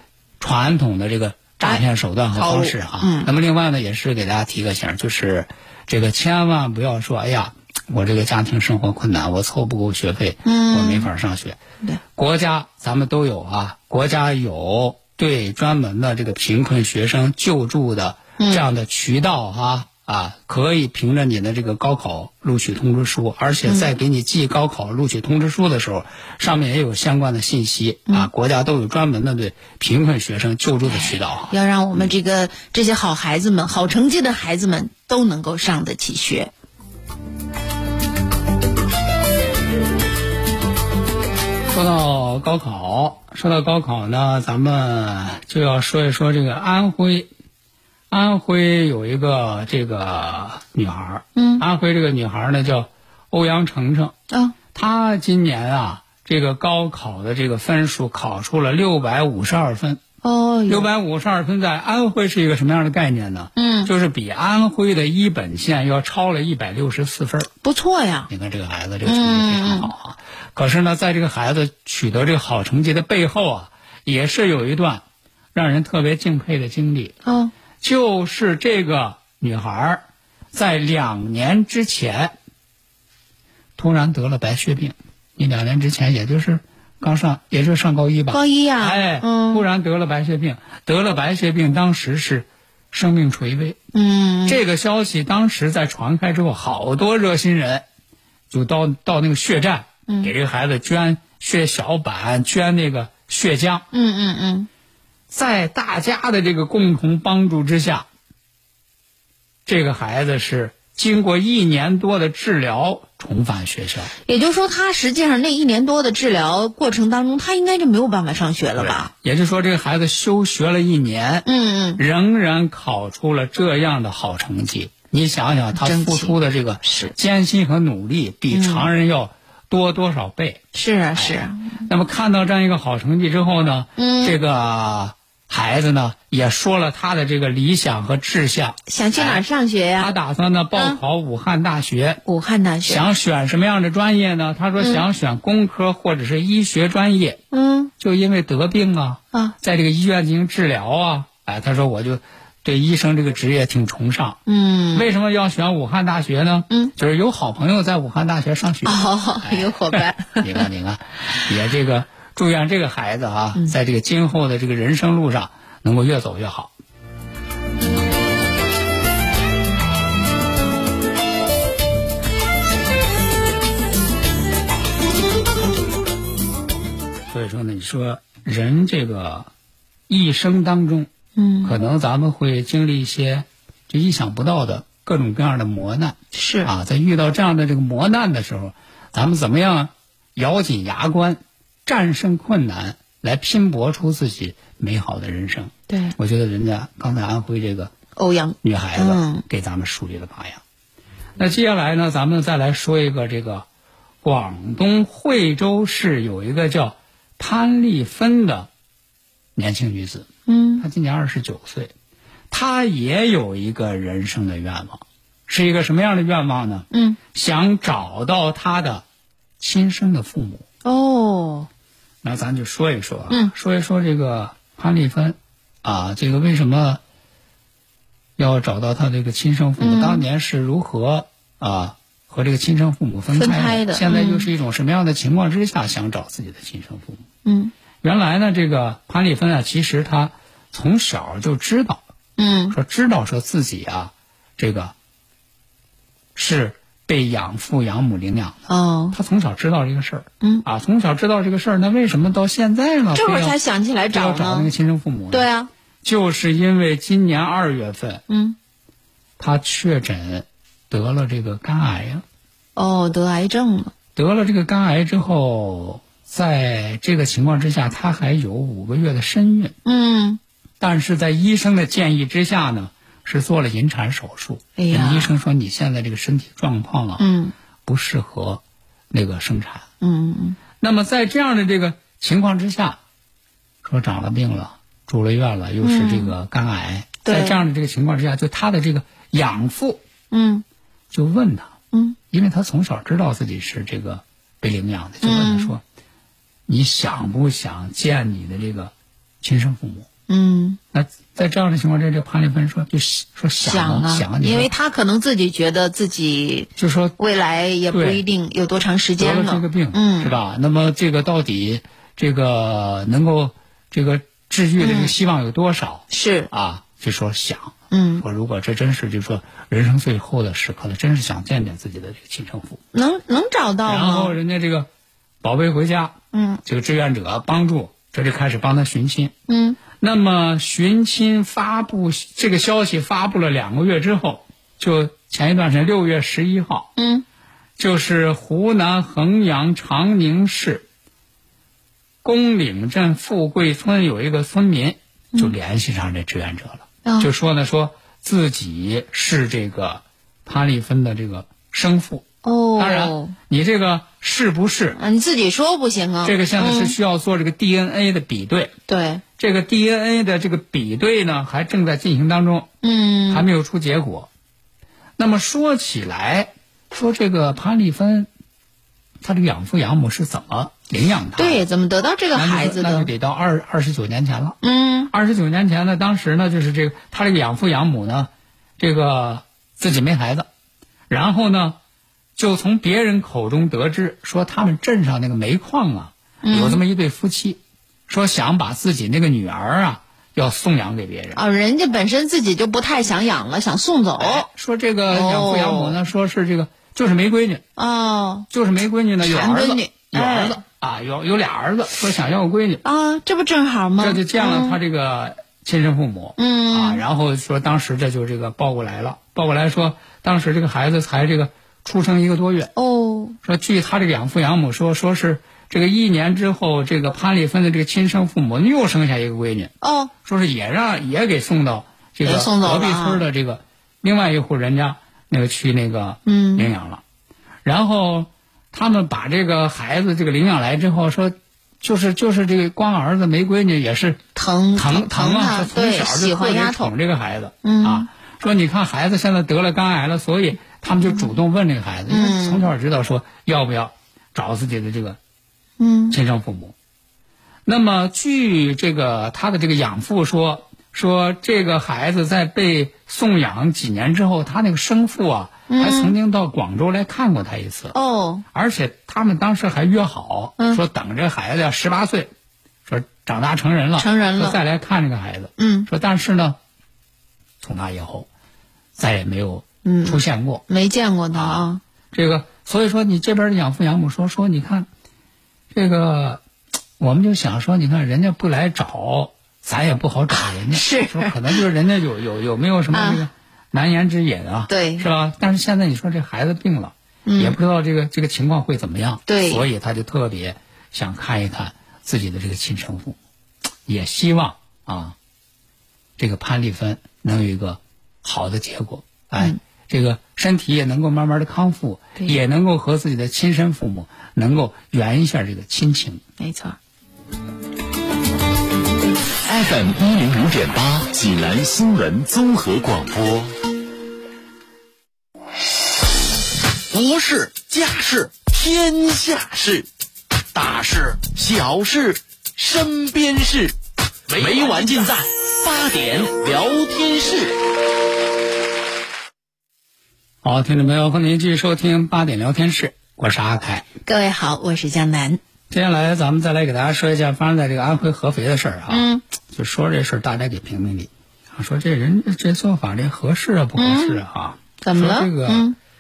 传统的这个诈骗手段和哎套路方式啊。嗯那么另外呢，也是给大家提个醒儿，就是这个千万不要说，哎呀，我这个家庭生活困难，我凑不够学费，嗯我没法上学。对，国家咱们都有啊，国家有对专门的这个贫困学生救助的这样的渠道哈、啊。可以凭着你的这个高考录取通知书，而且在给你寄高考录取通知书的时候，上面也有相关的信息、啊。国家都有专门的对贫困学生救助的渠道。要让我们这个这些好孩子们、好成绩的孩子们都能够上得起学。说到高考，说到高考呢，咱们就要说一说这个安徽。安徽有一个这个女孩儿，嗯安徽这个女孩儿呢叫欧阳程程，啊，她今年啊这个高考的这个分数考出了六百五十二分。哦，六有百五十二分在安徽是一个什么样的概念呢？嗯就是比安徽的一本线要超了一百六十四分儿。不错呀，你看这个孩子这个成绩非常好啊。可是呢，在这个孩子取得这个好成绩的背后啊，也是有一段让人特别敬佩的经历，哦，就是这个女孩儿在两年之前突然得了白血病。你两年之前，也就是刚上，也就是上高一吧，高一呀，哎，嗯突然得了白血病，得了白血病，当时是生命垂危。嗯，这个消息当时在传开之后，好多热心人就到到那个血站，嗯给这个孩子捐血小板，捐那个血浆。嗯嗯嗯，在大家的这个共同帮助之下，这个孩子是经过一年多的治疗重返学校。也就是说，他实际上那一年多的治疗过程当中，他应该就没有办法上学了吧？也就是说，这个孩子休学了一年，嗯嗯，仍然考出了这样的好成绩。你想想，他真付奇出的这个是艰辛和努力，比常人要多多少倍。是啊是啊，那么看到这样一个好成绩之后呢，嗯这个孩子呢也说了他的这个理想和志向，想去哎哪儿上学他呀？打算呢报考武汉大学。武汉大学，想选什么样的专业呢？他说想选工科或者是医学专业，嗯就因为得病啊，啊，在这个医院进行治疗啊。哎，他说我就对医生这个职业挺崇尚。嗯，为什么要选武汉大学呢？嗯，就是有好朋友在武汉大学上学。哦，哎有伙 伴，你看，你看，也这个祝愿这个孩子啊，嗯在这个今后的这个人生路上能够越走越好。 Thank you. 所以说呢，你说人这个一生当中， 嗯，可能咱们会经历一些就意想不到的各种各样的磨难。是啊，在遇到这样的这个磨难的时候，咱们怎么样咬紧牙关，战胜困难，来拼搏出自己美好的人生？对，我觉得人家刚才安徽这个欧阳，女孩子、嗯给咱们树立了榜样。那接下来呢，咱们再来说一个这个广东惠州市有一个叫潘丽芬的年轻女子，嗯她今年二十九岁，她也有一个人生的愿望，是一个什么样的愿望呢？嗯，想找到她的亲生的父母。哦，那咱就说一说啊，嗯说一说这个潘丽芬啊，这个为什么要找到他这个亲生嗯父母？当年是如何啊和这个亲生父母分开分开的现在又是一种什么样的情况之下想找自己的亲生父母？嗯原来呢，这个潘丽芬啊，其实她从小就知道，嗯说知道说自己啊，这个是被养父养母领养的。哦，她从小知道这个事儿，嗯啊，从小知道这个事儿，那为什么到现在呢？这会儿啊非要才想起来非要找找那个呢，亲生父母呢？对，啊，就是因为今年二月份嗯，他确诊得了这个肝癌啊，哦，得癌症了，得了这个肝癌之后，在这个情况之下，他还有五个月的身孕，嗯，但是在医生的建议之下呢，是做了引产手术。哎呀人家医生说你现在这个身体状况啊，嗯不适合那个生产。嗯嗯那么在这样的这个情况之下，说长了病了，住了院了，又是这个肝癌，嗯对在这样的这个情况之下，就他的这个养父嗯就问他，嗯，因为他从小知道自己是这个被领养的，就问他说：“嗯你想不想见你的这个亲生父母嗯，？”那在这样的情况之下，这潘丽芬说：“就说想想啊想啊，你因说为他可能自己觉得自己就说未来也不对一定有多长时得间了这个了，病，嗯是吧？那么这个到底这个能够这个治愈嗯的这个希望有多少、是，啊？就说想嗯，说，如果这真是就说人生最后的时刻了，真是想见见自己的这个亲生父母。能能找到然后吗？人家这个宝贝回家，嗯这个志愿者帮助，这就开始帮他寻亲。嗯，那么寻亲发布这个消息发布了两个月之后，就前一段时间六月十一号，嗯就是湖南衡阳长宁市宫岭镇富贵村有一个村民就联系上这志愿者了，嗯就说呢说自己是这个潘丽芬的这个生父。哦，当然，你这个是不是啊，你自己说不行啊，这个现在是嗯需要做这个 DNA 的比对，对，这个 DNA 的这个比对呢还正在进行当中。嗯还没有出结果。那么说起来，说这个潘丽芬，她这个养父养母是怎么领养她？对，，怎么得到这个那就孩子那就的？得到二二十九年前了。嗯二十九年前呢，当时呢，就是这个她这个养父养母呢，这个自己没孩子，然后呢，就从别人口中得知说他们镇上那个煤矿啊，嗯有这么一对夫妻，说想把自己那个女儿啊要送养给别人。啊，人家本身自己就不太想养了，想送走哎，说这个养父养母呢，说是这个就是没闺女，哦就是没闺女呢，有馋儿闺子女，有儿子哎啊，有有俩儿子，说想要个闺女，啊，这不正好吗？这就见了他这个亲生父母，嗯啊，然后说当时这就这个抱过来了，抱过来说当时这个孩子才这个出生一个多月，哦，说据他这个养父养母说，说是这个一年之后，这个潘丽芬的这个亲生父母又生下一个闺女，哦，说是也让也给送到这个也送走隔了啊壁村的这个另外一户人家那个去那个嗯领养了，然后他们把这个孩子这个领养来之后说，就是就是这个光儿子没闺女也是嗯疼疼疼啊，他，说从对，小喜就特欢别丫头宠，这个孩子、嗯啊，说你看孩子现在得了肝癌了，所以他们就主动问这个孩子，因为从小知道说要不要找自己的这个嗯亲生父母。那么，据这个他的这个养父说，说这个孩子在被送养几年之后，他那个生父啊，嗯还曾经到广州来看过他一次，哦，而且他们当时还约好，嗯说等这孩子十八岁，说长大成人了，成人了说再来看这个孩子。嗯，说但是呢，从那以后，再也没有嗯出现过。没见过他啊，这个，所以说你这边的养父养母说说，你看，这个我们就想说，你看人家不来找，咱也不好找人家， 是啊说可能就是人家有有有没有什么这个难言之隐啊，对嗯是吧？但是现在你说这孩子病了，也不知道这个这个情况会怎么样，对所以他就特别想看一看自己的这个亲生父母，也希望啊，这个潘丽芬能有一个好的结果，哎，这个身体也能够慢慢的康复，嗯对也能够和自己的亲生父母能够圆一下这个亲情。没错。 FM 一零五点八，济南新闻综合广播。国事、家事、天下事，大事、小事、身边事，每晚尽在八点聊天室。好，听众朋友，欢迎您继续收听八点聊天室，我是阿凯。各位好，我是江南。接下来咱们再来给大家说一下发生在这个安徽合肥的事儿啊，嗯，就说这事儿大家给评评理，啊，说这人这做法这合适啊不合适啊？嗯怎么了说这个、嗯